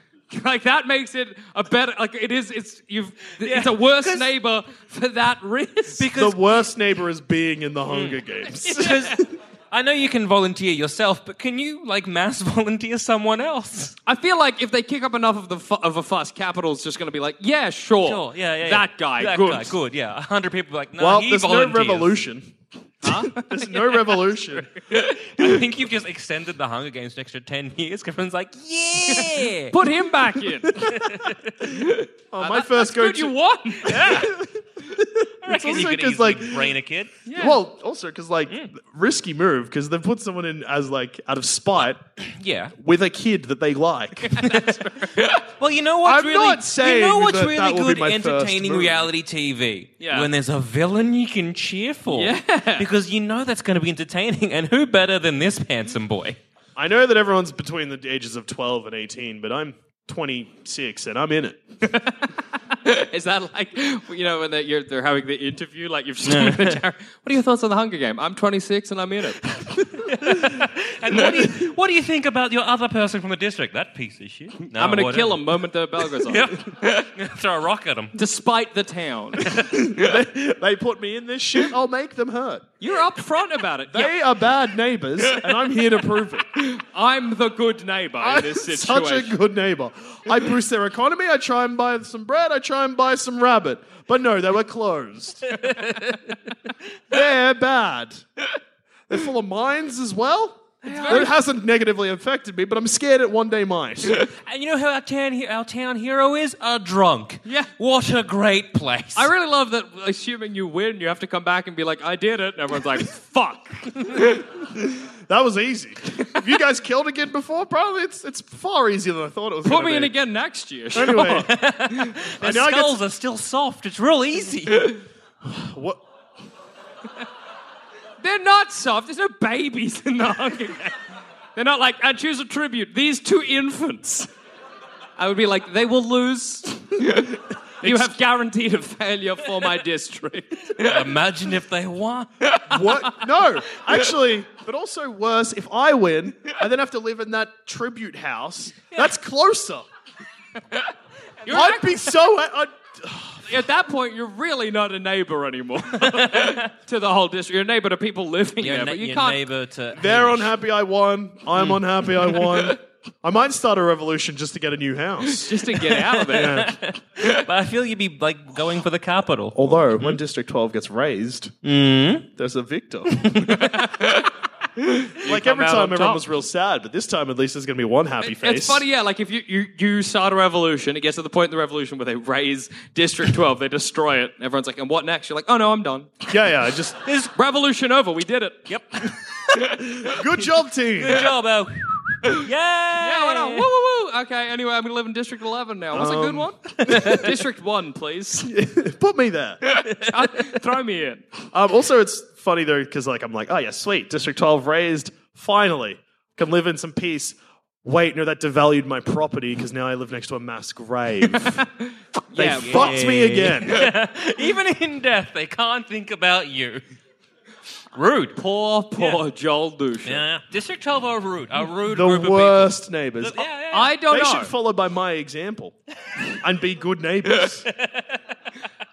like that makes it a better. Like it is. It's you've. It's a worse neighbor for that risk. The worst neighbor is being in the Hmm. Hunger Games. I know you can volunteer yourself, but can you like mass volunteer someone else? I feel like if they kick up enough of the fu- of a fuss, Capital's just going to be like, yeah, sure, Sure, yeah, yeah. yeah. that guy, that good, guy, good, yeah. A hundred people are like, no, well, he there's volunteers. no revolution. Huh? there's no revolution. I think you've just extended the Hunger Games an extra ten years. 'cause Everyone's like, yeah. Put him back in. Oh, my first go good, to you won. I reckon also you could 'cause, easily like- brain a kid. Well, also because like risky move because they've put someone in as like out of spite Yeah. with a kid that they like. Well, you know what's I'm really not saying you know what's that really that will be good my first entertaining move. reality TV. Yeah. When there's a villain you can cheer for. Yeah. Because you know that's going to be entertaining and who better than this handsome boy? I know that everyone's between the ages of 12 and 18, but I'm 26 and I'm in it. Is that like you know when they're, you're, they're having the interview? Like you've seen the jar- What are your thoughts on the Hunger Game? I'm 26 and I'm in it. Ah, And what do, you, what do you think about your other person from the district? That piece of shit. No, I'm going to whatever. kill him moment the bell goes off. Yep. Throw a rock at him. Despite the town, they put me in this shit, I'll make them hurt. you're upfront about it. They are bad neighbors, and I'm here to prove it. I'm the good neighbor in I'm this situation. such a good neighbor. I boost their economy, I try and buy some bread, I try and buy some rabbit. But no, they were closed. They're bad. They're full of mines as well. It hasn't negatively affected me, but I'm scared it one day might. And you know who our town, he- our town hero is? A drunk. Yeah. What a great place. I really love that. Assuming you win, you have to come back and be like, "I did it." And everyone's like, "Fuck." That was easy. Have you guys killed a kid before? Probably it's it's far easier than I thought it was. Put gonna me be. in again next year. Sure. Anyway, I know I get Skulls are still soft. It's real easy. to- what- They're not soft. There's no babies in the Hunger Games. They're not like, I choose a tribute. These two infants. I would be like, they will lose. you have guaranteed a failure for my district. Imagine if they won. What? No, actually, but also worse. If I win, I then have to live in that tribute house. That's closer. You're I'd be so. I'd, At that point, you're really not a neighbor anymore to the whole district. You're a neighbor to people living Your, there, na- but you your can't. neighbor to. they're unhappy. I won. I'm unhappy. I won. I might start a revolution just to get a new house. Just to get out of there. But I feel you'd be like going for the capital. Although, when District 12 gets raised, Mm-hmm. there's a victor. like every out on time, everyone top. was real sad, but this time at least there's going to be one happy face. It's funny, yeah. Like if you, you you start a revolution, it gets to the point in the revolution where they raise District 12, they destroy it. Everyone's like, and what next? You're like, oh no, I'm done. Yeah, yeah. Just This revolution over. We did it. Yep. good job, team. Good job, Al. Yay! Yeah, why not? Woo, woo, woo. Okay, anyway, I'm going to live in District 11 now. What's a good one? District 1, please. Put me there. Uh, throw me in. Um, also, it's funny though because like I'm like, oh yeah, sweet, District 12 raised, finally can live in some peace. Wait, no, that devalued my property because now I live next to a mass grave. they Yeah, fucked me again. Even in death, they can't think about you. Rude. Poor, poor Joel Dusha. Yeah. District 12 are rude. A rude the group of worst neighbors. people. Yeah, yeah, yeah. I don't They know. should follow by my example and be good neighbors.